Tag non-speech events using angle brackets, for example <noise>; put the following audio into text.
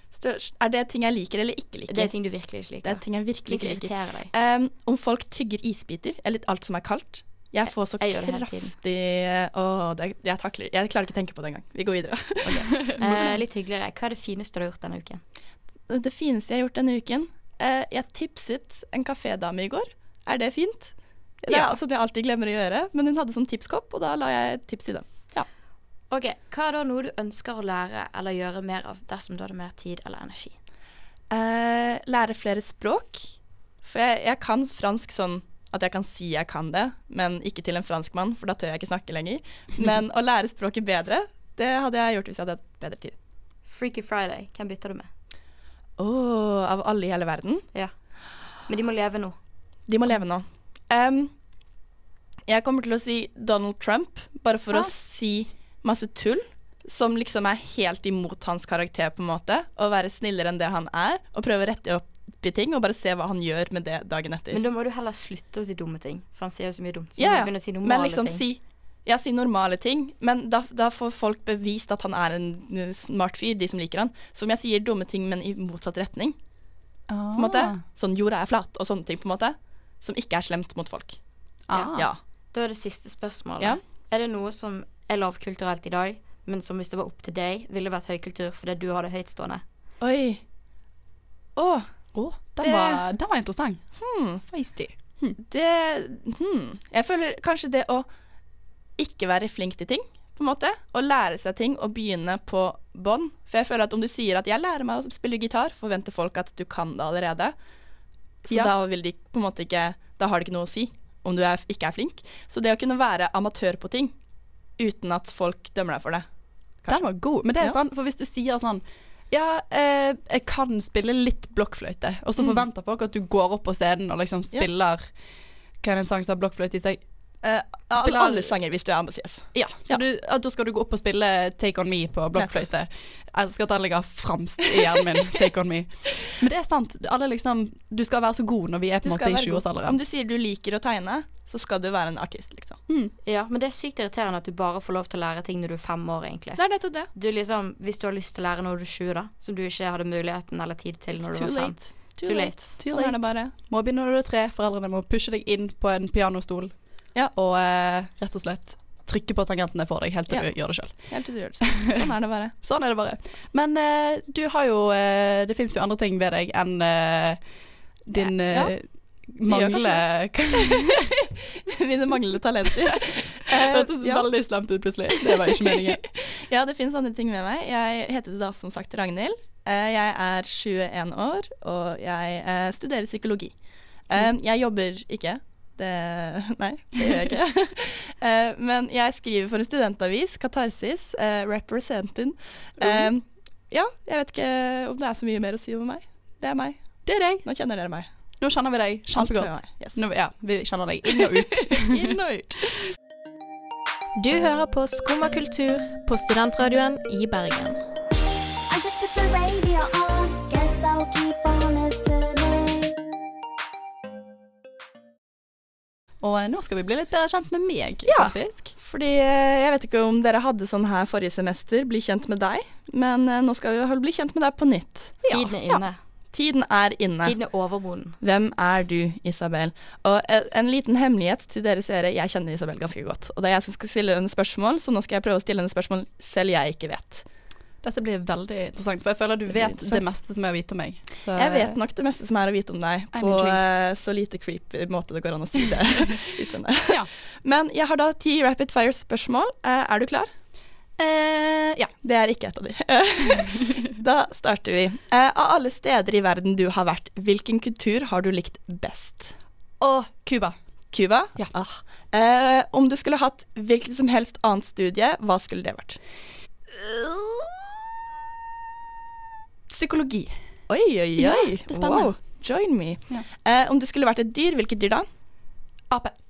Størst- Er det ting jeg liker eller ikke liker? Det er ting du virkelig ikke liker. Det er ting jeg virkelig Ting som ikke liker. <laughs> irriterer deg. Ehm, om folk tygger isbiter, eller alt som er kaldt. Jeg får så Jeg gjør det hele tiden. kraftig eh, Åh, det, jeg takler Jeg klarer ikke å tenke på det engang. Vi går videre. <laughs> Eh, litt hyggeligere. Hva er det fineste du har gjort denne uken? Det fineste jeg har gjort denne uken eh, Jeg tipset en kafédame i går. Er det fint? Det er Ja. altså det jeg alltid glemmer å gjøre, men hun hadde sånn tipskopp, og da la jeg et tips i den. Ja. Ok, Hva er da noe du ønsker å lære eller gjøre mer av dersom du hadde mer tid eller energi? Eh, lære flere språk. For jeg, jeg kan fransk sånn at jeg kan si jeg kan det, men ikke til en franskmann, for da tør jeg ikke snakke lenger. <laughs> Men å lære språket bedre, det hadde jeg gjort hvis jeg hadde hatt bedre tid. Freaky Friday, hvem bytter du med? Å, av alle i hele verden. Ja. Men de må leve nå. De må leve nå. Em, jeg kommer til å si Donald Trump, bare for Ja. å si masse tull. Som liksom er helt imot hans karakter, på en måte. Å være snillere enn det han er, og prøve å rette opp i ting, og bare se hva han gjør med det dagen etter. Men da må du heller slutte å si dumme ting, for han sier jo så mye dumt. Så Ja, du ja. må begynne å si men normale liksom ting. si ja, si normale ting, men da, da får folk bevist at han er en eh, smart fyr, de som liker han. Som jeg sier dumme ting, men i motsatt retning. På en måte. Ah. Sånn jorda er flat og sånne ting, på en måte. Som ikke er slemt mot folk. Ah. Ja. Da er det siste spørsmålet. Ja. Er det noe som er lavkulturelt i dag, men som hvis det var opp til deg, ville vært høykultur fordi du har det høytstående? Oi. Å, Å, den, Det- var, den var interessant. hmm. Feisty. Det hmm. Jeg føler kanskje det å ikke være flink til ting, på en måte. Å lære seg ting og begynne på bånn. For jeg føler at om du sier at 'jeg lærer meg å spille gitar', forventer folk at du kan det allerede. Så Ja. da vil de på en måte ikke Da har det ikke noe å si om du er, ikke er flink. Så det å kunne være amatør på ting uten at folk dømmer deg for det. Den var god. Men det er Ja. sånn, for hvis du sier sånn ja, eh, jeg kan spille litt blokkfløyte. Og så forventer folk at du går opp på scenen og liksom Ja. spiller Hva er det en sang som har blokkfløyte i seg? Eh, av Spiller- alle sanger, hvis du er ambisiøs. Ja, så Ja. Du, at da skal du gå opp og spille Take On Me på blokkfløyte. Jeg elsker at den ligger fremst i hjernen min, Take On Me. Men det er sant. Alle liksom, du skal være så god når vi er på en måte i Om 20-årsalderen. du sier du liker å tegne, så skal du være en artist, liksom. Ja, men det er sykt irriterende at du bare får lov til å lære ting når du er fem år, egentlig. Det er nettopp det. Du liksom, hvis du har lyst til å lære når du er sju, da, som du ikke hadde muligheten eller tid til når du Too var fem. late. Too, Too late. late. Sånn er det bare. Må begynne når du er tre. Foreldrene må pushe deg inn på en pianostol Ja. og eh, rett og slett trykke på tangentene for deg helt til Ja. du gjør det sjøl. Helt til du gjør det sånn. Sånn er det bare. <laughs> Sånn er det bare. Men eh, du har jo eh, Det fins jo andre ting ved deg enn eh, din eh, Ja. gjør Eh, mangle <laughs> Mine manglende talenter. Det Eh, hørtes ja. veldig slemt ut plutselig. Det var ikke meningen. ja, det finnes andre ting med meg. Jeg heter da som sagt Ragnhild. Eh, Jeg er 21 år, og jeg eh, studerer psykologi. Eh, Jeg jobber ikke. Det, nei, det <laughs> gjør jeg ikke. <laughs> Eh, Men jeg skriver for en studentavis, Katarsis, eh, Representin. Eh, Ja, jeg vet ikke om det er så mye mer å si om meg. <laughs> Det er meg. Det er deg. Nå kjenner dere meg. Nå kjenner vi deg Alt med kjempegodt. meg. Yes. Nå, ja, vi kjenner deg inn og ut. <laughs> Inn og ut. Du hører på Skumma kultur på studentradioen i Bergen. I just put the radio on. Guess I'll keep on listening. Og eh, nå skal vi bli litt bedre kjent med meg, Ja. faktisk. Fordi eh, jeg vet ikke om dere hadde sånn her forrige semester, bli kjent med deg, men eh, nå skal vi vel bli kjent med deg på nytt. Tiden er inne. Tiden er inne. Tiden er overmoden. Hvem er du, Isabel? Og eh, en liten hemmelighet til dere seere, jeg kjenner Isabel ganske godt. Og det er jeg som skal stille henne spørsmål, så nå skal jeg prøve å stille henne spørsmål selv jeg ikke vet. Dette blir veldig interessant, for jeg føler du Det blir vet det interessant. meste som er å vite om meg. Så, Jeg vet nok det meste som er å vite om deg, Eh, I'm på intrigued. eh, så lite creepy måte det går an å si <laughs> det utseendet. Ja. Men jeg har da ti rapid fire-spørsmål. Eh, Er du klar? Eh, ja. Det er ikke et av de. <laughs> da starter Eh, vi. Eh, av alle steder i verden du har vært, hvilken kultur har du likt best? Å, Og Cuba. Cuba? Ah. Eh, om du skulle hatt hvilket som helst annet studie, hva skulle det vært? Psykologi. Oi, oi, oi. Ja, det er spennende. Wow. Join me. Ja. Eh, om du skulle vært et dyr, hvilket dyr da? Ape.